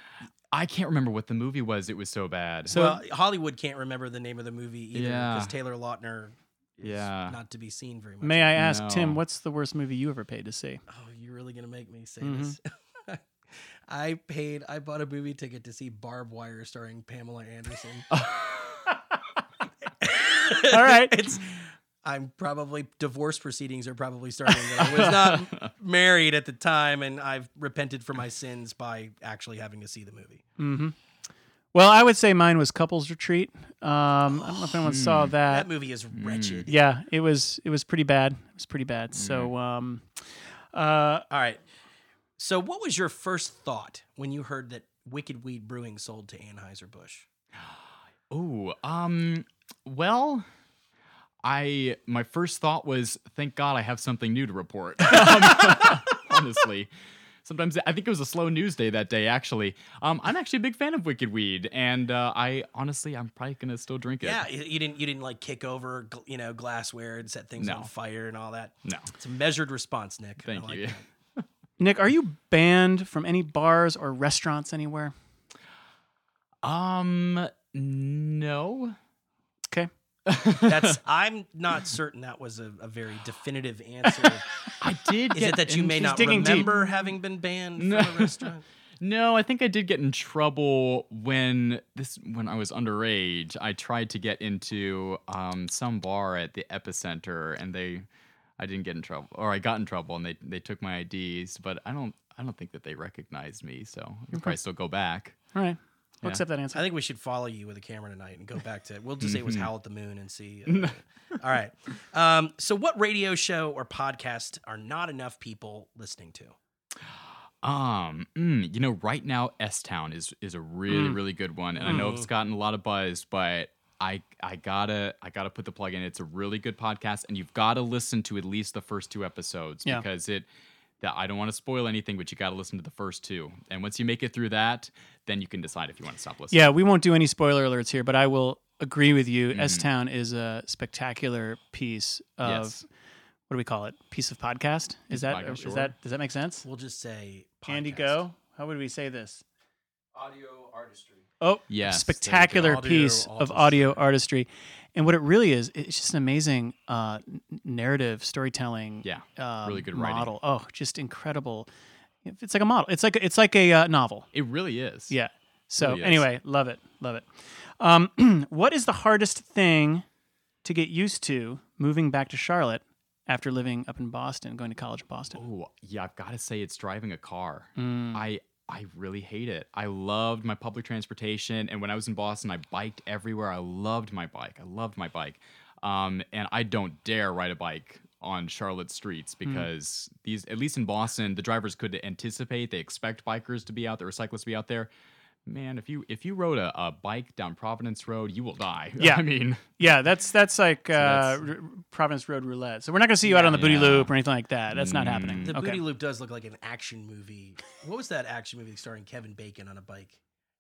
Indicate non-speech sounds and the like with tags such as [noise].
I can't remember what the movie was. It was so bad. So- well, Hollywood can't remember the name of the movie either Yeah. because Taylor Lautner is Yeah. not to be seen very much. May I ask, Tim, what's the worst movie you ever paid to see? Oh, you're really gonna make me say Mm-hmm. this. [laughs] I paid. I bought a movie ticket to see Barbed Wire starring Pamela Anderson. [laughs] [laughs] All right. it's. I'm probably divorce proceedings are probably starting. but I was not married at the time, and I've repented for my sins by actually having to see the movie. Mm-hmm. Well, I would say mine was Couples Retreat. Um, I don't know if anyone saw that. That movie is wretched. Yeah, it was. It was pretty bad. It was pretty bad. So, um, uh, All right. So, what was your first thought when you heard that Wicked Weed Brewing sold to Anheuser Busch? [gasps] Ooh, um, well, I my first thought was, thank God I have something new to report. [laughs] Um, [laughs] honestly, sometimes I think it was a slow news day that day. Actually, um, I'm actually a big fan of Wicked Weed, and uh, I honestly, I'm probably gonna still drink it. Yeah, you you didn't you didn't like kick over you know glassware and set things No. on fire and all that. No, It's a measured response, Nick. Thank like you. [laughs] Nick, are you banned from any bars or restaurants anywhere? Um, no. Okay. That's I'm not certain that was a, a very definitive answer. [laughs] I did. Is it that you may not digging deep. remember having been banned No. from a [laughs] restaurant? No, I think I did get in trouble when this when I was underage. I tried to get into um, some bar at the epicenter, and they, I didn't get in trouble, or I got in trouble, and they they took my IDs, but I don't I don't think that they recognized me, so I'll probably still go back. All right. We'll Yeah. accept that answer. I think we should follow you with a camera tonight and go back to. It. We'll just say it Mm-hmm. was Howl at the Moon and see. uh, [laughs] all right. Um, so, what radio show or podcast are not enough people listening to? Um, mm, you know, right now S Town is is a really really good one, and I know it's gotten a lot of buzz, but I I gotta I gotta put the plug in. It's a really good podcast, and you've got to listen to at least the first two episodes Yeah. because it. That I don't want to spoil anything, but you got to listen to the first two, and once you make it through that, then you can decide if you want to stop listening. Yeah, we won't do any spoiler alerts here, but I will agree with you. Mm-hmm. S Town is a spectacular piece of Yes. what do we call it? Piece of podcast. Is that podcast, is sure. that does that make sense? We'll just say. Andy, go. How would we say this? Audio artistry. Oh, Yes, there you go. spectacular Audio piece of artistry. audio artistry, and what it really is, it's just an amazing uh, narrative storytelling. Yeah, um, really good writing. model. Oh, just incredible. It's like a model. It's like it's like a uh, novel. It really is. Yeah. So Really is. anyway, love it, love it. Um, [clears throat] what is the hardest thing to get used to moving back to Charlotte after living up in Boston, going to college in Boston? Oh, yeah, I've got to say it's driving a car. Mm. I I really hate it. I loved my public transportation, and when I was in Boston, I biked everywhere. I loved my bike. I loved my bike, um, and I don't dare ride a bike on Charlotte streets because these, at least in Boston, the drivers could anticipate. They expect bikers to be out there, or cyclists to be out there. Man, if you if you rode a, a bike down Providence Road, you will die. [laughs] Yeah. I mean, Yeah, that's that's like uh, that's- R- Providence Road Roulette. So we're not going to see you out on the booty Yeah. loop or anything like that. That's not Mm. happening. The okay. Booty Loop does look like an action movie. What was that action movie starring Kevin Bacon on a bike?